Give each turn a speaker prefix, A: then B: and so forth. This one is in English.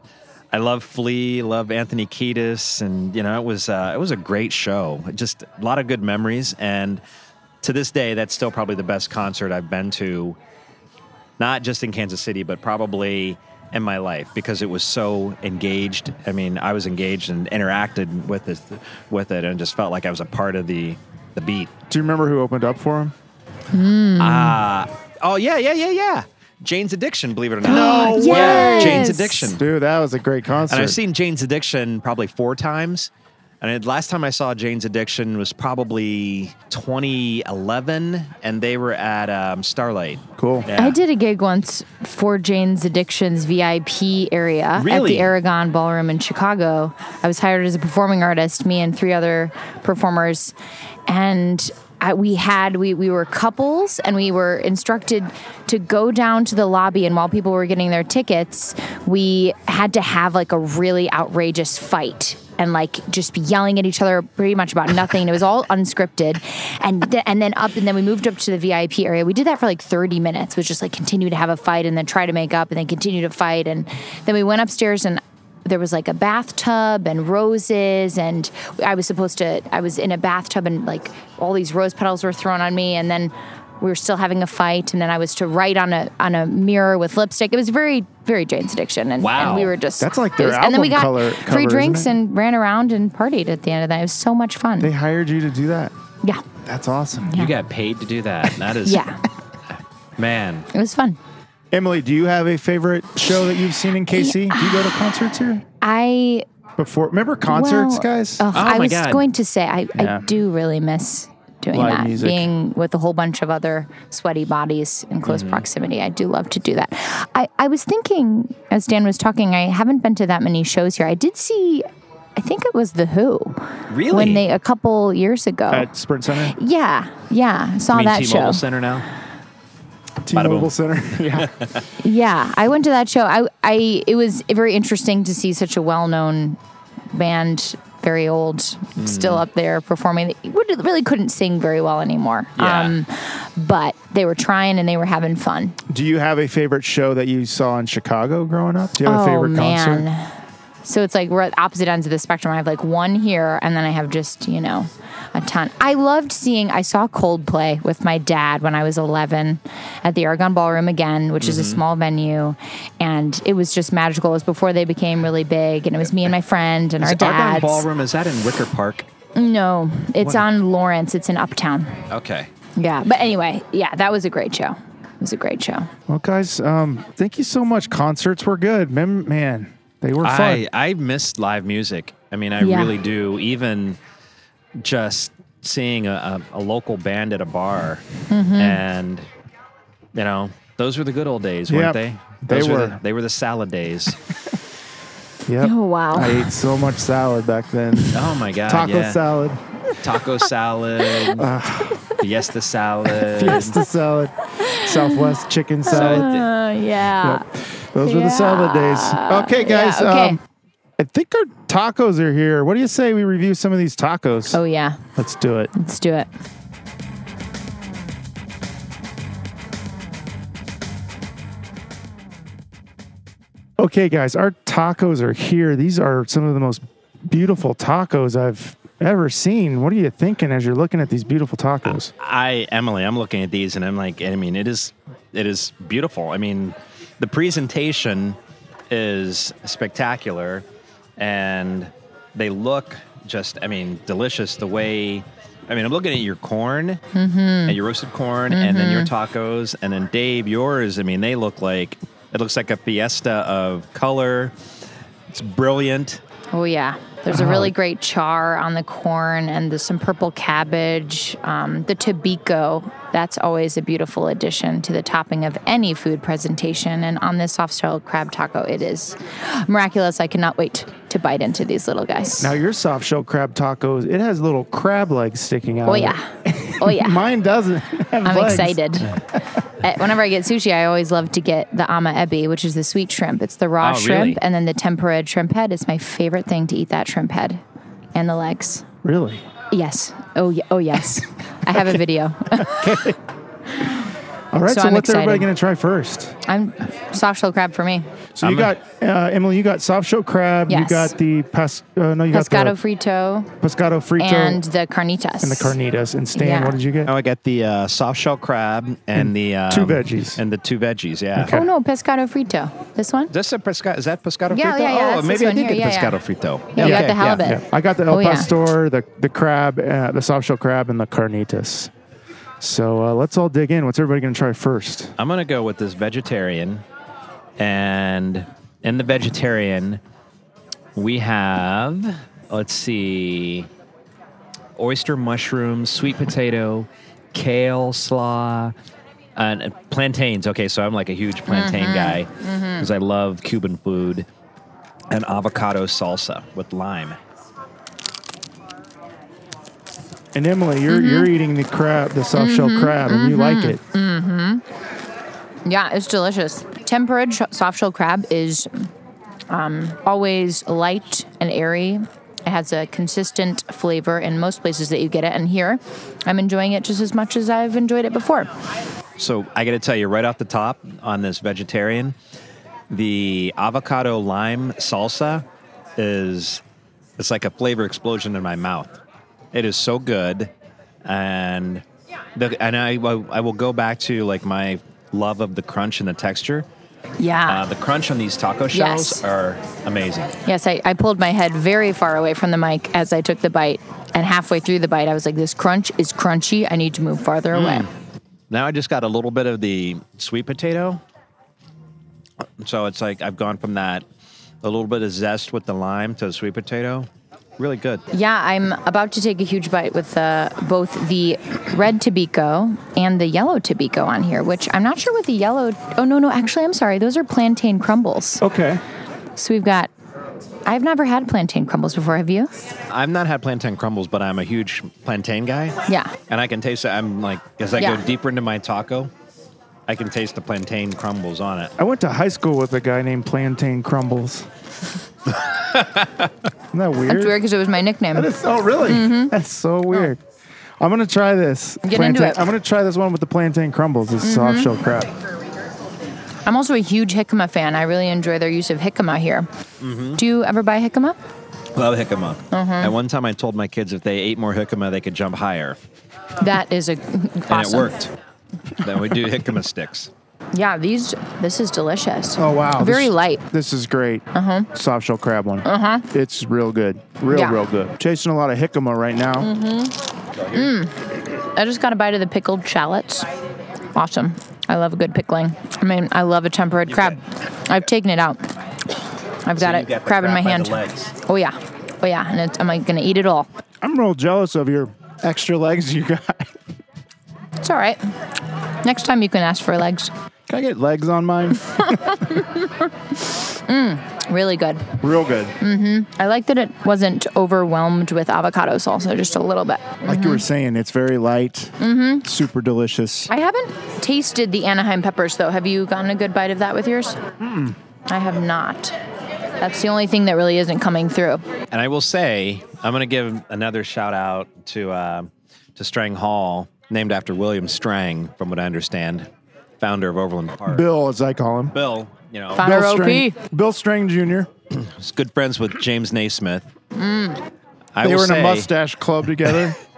A: I love Flea, love Anthony Kiedis, and you know it was uh, it was a great show. Just a lot of good memories, and to this day, that's still probably the best concert I've been to not just in Kansas City, but probably in my life because it was so engaged. I mean, I was engaged and interacted with it, with it, and just felt like I was a part of the the beat.
B: Mm.
C: Do you remember who opened up for him?
A: Oh yeah, yeah, yeah, yeah. Jane's Addiction, believe it or not.
B: No
A: yeah, Jane's
B: way.
A: Addiction.
C: Dude, that was a great concert.
A: And I've seen Jane's Addiction probably four times, And the last time I saw Jane's Addiction was probably 2011, and they were at um, Starlight.
C: Cool.
A: Yeah.
B: I did a gig once for Jane's Addictions VIP area at
A: Really?
B: the Aragon Ballroom in Chicago. I was hired as a performing artist, me and three other performers, and I, we had we we were couples, and we were instructed to go down to the lobby, and while people were getting their tickets, we had to have like a really outrageous fight. And like just be yelling at each other pretty much about nothing. It was all unscripted, and th- and then up and then we moved up to the VIP area. We did that for like 30 minutes, was just like continue to have a fight and then try to make up and then continue to fight. And then we went upstairs and there was like a bathtub and roses and I was supposed to I was in a bathtub and like all these rose petals were thrown on me and then we were still having a fight and then I was to write on a on a mirror with lipstick. It was very very Jane's addiction and,
A: Wow.
B: and we were just
C: That's like their
B: it and then we got
C: album color- cover,
B: free
C: isn't
B: drinks
C: it?
B: and ran around and partied at the end of the night. It was so much fun.
C: They hired you to do that.
B: yeah.
C: That's awesome.
A: You got paid to do that. That is,
B: Yeah.
A: man.
B: It was fun.
C: Emily, do you have a favorite show that you've seen in KC? Do you go to concerts here?
B: I
C: Before remember concerts,
B: well, uh,
C: guys?
B: ugh, I
A: Oh my
B: was
A: God.
B: going to say I,
C: Yeah.
B: I do really miss doing
C: Live
B: that.
C: music.
B: Being with a whole bunch of other sweaty bodies in close
C: Mm-hmm.
B: proximity. I do love to do that. I, I was thinking as Dan was talking, I haven't been to that many shows here. I did see I think it was The Who.
A: Really?
B: When they a couple years ago.
C: At Sprint Center,
B: yeah, yeah. Saw
A: I mean,
B: that show.
A: T-Mobile Center now.
C: T-Mobile Center. yeah,
B: Yeah, I went to that show. I, I it was very interesting to see such a well-known band, very old, still up there performing. They would- really couldn't sing very well anymore. Um,
A: Yeah.
B: but they were trying and they were having fun.
C: Do you have a favorite show that you saw in Chicago growing up? Do you have a
B: oh
C: favorite
B: man.
C: concert?
B: So it's like we're at opposite ends of the spectrum. I have like one here, and then I have just you know a ton. I loved seeing. I saw Coldplay with my dad when I was 11 at the Aragon Ballroom again, which is
C: Mm-hmm.
B: a small venue, and it was just magical. It was before they became really big, and it was me and my friend and our
A: Is Argonne
B: dads.
A: Ballroom is that in Wicker Park?
B: No, it's
A: What?
B: on Lawrence. It's in Uptown.
A: Okay.
B: Yeah, but anyway, yeah, that was a great show. It was a great show.
C: Well, guys, um, thank you so much. Concerts were good, man. man they were fun.
A: I I miss live music. I mean, I
B: Yeah.
A: really do. Even just seeing a, a, a local band at a bar,
C: Mm-hmm.
A: and you know, those were the good old days,
C: Yep.
A: weren't they?
C: They
A: Those
C: were.
A: the, they were the salad days.
C: Yep.
B: Oh, wow.
C: I ate so much salad back then.
A: Oh my god!
C: Taco
A: yeah.
C: salad,
A: Taco salad. Fiesta salad.
C: pasta salad, Southwest chicken salad.
A: So
B: Uh, yeah.
C: Those were the salad days. Okay,
B: Yeah,
C: guys.
B: okay.
C: Um, I think our tacos are here. What do you say we review some of these tacos?
B: oh yeah.
C: Let's do it.
B: Let's do it.
C: Okay, guys, our tacos are here. These are some of the most beautiful tacos I've ever seen. What are you thinking as you're looking at these beautiful tacos?
A: I Emily, I'm looking at these and I'm like, I mean, it is it is beautiful. I mean, the presentation is spectacular and they look just I mean, delicious the way I mean, I'm looking at your corn and your roasted corn and then your tacos and then Dave yours. I mean, they look like it looks like a fiesta of color. It's brilliant.
B: Oh yeah. There's a
A: Uh-huh.
B: really great char on the corn and there's some purple cabbage. Um, the tabico, that's always a beautiful addition to the topping of any food presentation. And on this soft shell crab taco, it is miraculous. I cannot wait to bite into these little guys.
C: Now, your soft shell crab tacos, it has little crab legs sticking out.
B: oh
C: of it.
B: yeah. Oh yeah.
C: Mine doesn't. have
B: I'm
C: legs.
B: excited. Uh, Whenever I get sushi, I always love to get the ama ebi, which is the sweet shrimp. It's the raw
A: Oh,
B: shrimp
A: really?
B: and then the tempura shrimp head. It's my favorite thing to eat that shrimp head and the legs.
C: Really?
B: Yes. Oh, yeah. oh yes. I have a video.
C: All right, so,
B: So I'm
C: what's everybody
B: excited.
C: going to try first?
B: I'm soft shell crab for me.
C: So
A: I'm
C: you
A: gonna-
C: got, uh, Emily, you got soft shell crab. You
B: Yes.
C: got the pas- uh, no, you
B: Pescado
C: got the
B: frito
C: pescado frito
B: and the carnitas.
C: and the carnitas. And Stan,
B: Yeah.
C: what did you get?
A: Oh, I got the uh, soft shell crab and the um,
C: two veggies.
A: and the two veggies. Yeah.
C: Okay.
B: Oh no, pescado frito. This one?
A: This a pesca- is that pescado
B: Yeah,
A: frito?
B: yeah, yeah,
A: oh,
B: that's
A: maybe
B: this
A: I
B: one
A: did
B: here,
A: get
B: yeah, yeah.
A: pescado frito.
B: Yeah, you got the halibut.
C: Yeah, I got the El
B: Oh, yeah.
C: Pastor, the the crab, uh, the soft shell crab, and the carnitas. So uh, let's all dig in. What's everybody going to try first?
A: I'm gonna go with this vegetarian, and in the vegetarian, we have let's see, oyster mushroom, sweet potato, kale slaw, and uh, plantains. Okay, so I'm like a huge plantain
B: Mm-hmm,
A: guy because I love Cuban food. And avocado salsa with lime.
C: And Emily,
B: Mm-hmm.
C: you're you're eating the crab, the soft shell crab, and you like it.
B: Yeah, it's delicious. Tempered sh- soft shell crab is um, always light and airy. It has a consistent flavor in most places that you get it. And here, I'm enjoying it just as much as I've enjoyed it before.
A: So I got to tell you right off the top on this vegetarian, the avocado lime salsa is it's like a flavor explosion in my mouth. It is so good, and the, and I I will go back to like my love of the crunch and the texture.
B: Yeah.
C: Um,
A: Uh, the crunch on these taco shells
B: Yes.
A: are amazing.
B: yes, I, I pulled my head very far away from the mic as I took the bite. And halfway through the bite, I was like, this crunch is crunchy. I need to move farther
C: Mm.
B: away.
A: Now I just got a little bit of the sweet potato. So it's like I've gone from that a little bit of zest with the lime to the sweet potato. Really good.
B: Yeah, I'm about to take a huge bite with uh, both the red Tabico and the yellow Tabico on here, which I'm not sure what the yellow. Oh, no, no, actually, I'm sorry. Those are plantain crumbles.
C: Okay.
B: So we've got. I've never had plantain crumbles before, have you?
A: I've not had plantain crumbles, but I'm a huge plantain guy.
B: Yeah.
A: And I can taste it. I'm like, as I
B: Yeah.
A: go deeper into my taco, I can taste the plantain crumbles on it.
C: I went to high school with a guy named Plantain Crumbles. Isn't that
B: That's weird
C: weird?
B: because it was my
C: That
B: nickname.
C: is, oh, really? That's so weird. I'm gonna try this.
B: Get into it. Mm-hmm.
C: I'm gonna try this one with the plantain crumbles. This soft shell crab.
B: I'm also a huge jicama fan. I really enjoy their use of jicama here.
C: Mm-hmm.
B: Do you ever buy jicama?
A: Love jicama.
B: Mm-hmm.
A: At one time, I told my kids if they ate more jicama, they could jump higher.
B: That is a
A: And
B: awesome.
A: it worked. then we do jicama sticks.
B: Yeah, these. This is delicious.
C: Oh wow!
B: Very
C: This-
B: light. Uh-huh.
C: This is great. Uh huh. Soft shell crab one. Uh huh. It's real good. Real
B: Yeah. Mm-hmm.
C: real good. Chasing a lot of jicama right now.
B: I just got a bite of the pickled shallots. Awesome. I love a good pickling. I mean, I love a tempered crab. I've taken it out. I've got
A: So you
B: it
A: got the
B: crab in my
A: crab by
B: hand.
A: the legs.
B: Oh yeah, oh yeah, and it's, I'm like gonna eat it all.
C: I'm real jealous of your extra legs you got.
B: It's all right. Next time you can ask for legs.
C: Can I get legs on mine?
B: Really good.
C: real good.
B: Mm-hmm. I like that it wasn't overwhelmed with avocado salsa, just a little bit.
C: Like you were saying, it's very light. Mm-hmm. Super delicious.
B: I haven't tasted the Anaheim peppers though. Have you gotten a good bite of that with yours?
C: Hmm.
B: I have not. That's the only thing that really isn't coming through.
A: And I will say, I'm going to give another shout out to uh, to Strang Hall, named after William Strang, from what I understand, founder of Overland Park.
C: Bill, as I call him.
A: Bill, you know,
B: Founder-
C: Bill
B: ROP.
C: String, Bill String Jr.
A: was good friends with James Naismith. I
C: They
A: will
C: were in
A: say,
C: a mustache club together.